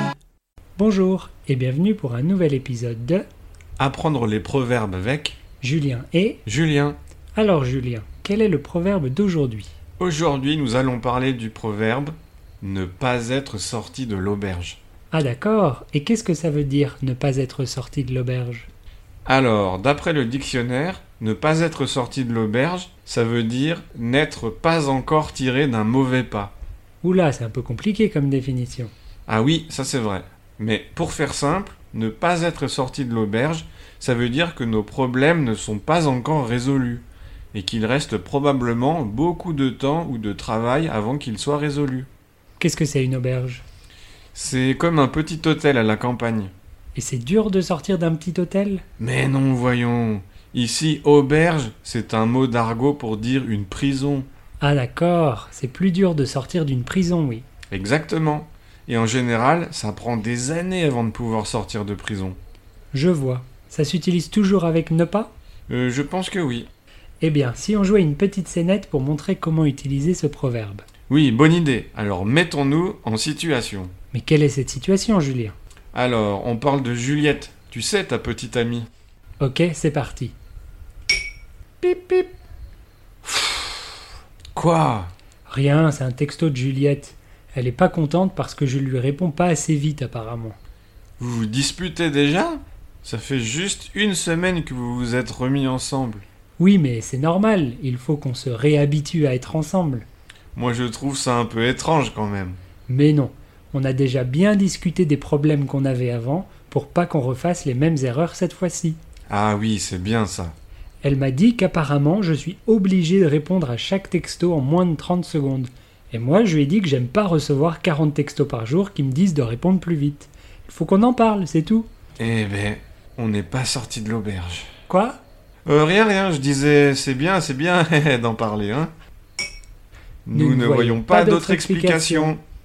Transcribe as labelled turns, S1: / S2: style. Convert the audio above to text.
S1: Bonjour et bienvenue pour un nouvel épisode de
S2: Apprendre les proverbes avec
S1: Julien et...
S2: Julien.
S1: Alors Julien, quel est le proverbe d'aujourd'hui
S2: Aujourd'hui, nous allons parler du proverbe ne pas être sorti de l'auberge.
S1: Ah d'accord, et qu'est-ce que ça veut dire ne pas être sorti de l'auberge
S2: Alors, d'après le dictionnaire, ne pas être sorti de l'auberge, ça veut dire n'être pas encore tiré d'un mauvais pas.
S1: Oula, c'est un peu compliqué comme définition.
S2: Ah oui, ça c'est vrai. Mais pour faire simple, ne pas être sorti de l'auberge, ça veut dire que nos problèmes ne sont pas encore résolus et qu'il reste probablement beaucoup de temps ou de travail avant qu'ils soient résolus.
S1: Qu'est-ce que c'est une auberge
S2: C'est comme un petit hôtel à la campagne.
S1: Et c'est dur de sortir d'un petit hôtel
S2: Mais non, voyons. Ici, auberge, c'est un mot d'argot pour dire une prison.
S1: Ah d'accord, c'est plus dur de sortir d'une prison, oui.
S2: Exactement. Et en général, ça prend des années avant de pouvoir sortir de prison.
S1: Je vois. Ça s'utilise toujours avec ne pas
S2: Euh, je pense que oui.
S1: Eh bien, si on jouait une petite scénette pour montrer comment utiliser ce proverbe.
S2: Oui, bonne idée. Alors mettons-nous en situation.
S1: Mais quelle est cette situation, Julien
S2: Alors, on parle de Juliette. Tu sais, ta petite amie.
S1: Ok, c'est parti.
S2: Pip pip. Quoi
S1: Rien, c'est un texto de Juliette. Elle est pas contente parce que je lui réponds pas assez vite apparemment.
S2: Vous vous disputez déjà Ça fait juste une semaine que vous vous êtes remis ensemble.
S1: Oui, mais c'est normal, il faut qu'on se réhabitue à être ensemble.
S2: Moi, je trouve ça un peu étrange quand même.
S1: Mais non, on a déjà bien discuté des problèmes qu'on avait avant pour pas qu'on refasse les mêmes erreurs cette fois-ci.
S2: Ah oui, c'est bien ça.
S1: Elle m'a dit qu'apparemment je suis obligé de répondre à chaque texto en moins de 30 secondes. Et moi je lui ai dit que j'aime pas recevoir 40 textos par jour qui me disent de répondre plus vite. Il faut qu'on en parle, c'est tout.
S2: Eh ben, on n'est pas sorti de l'auberge.
S1: Quoi
S2: Euh, rien, rien, je disais, c'est bien, c'est bien d'en parler, hein. Nous, ne voyons pas d'autre explication.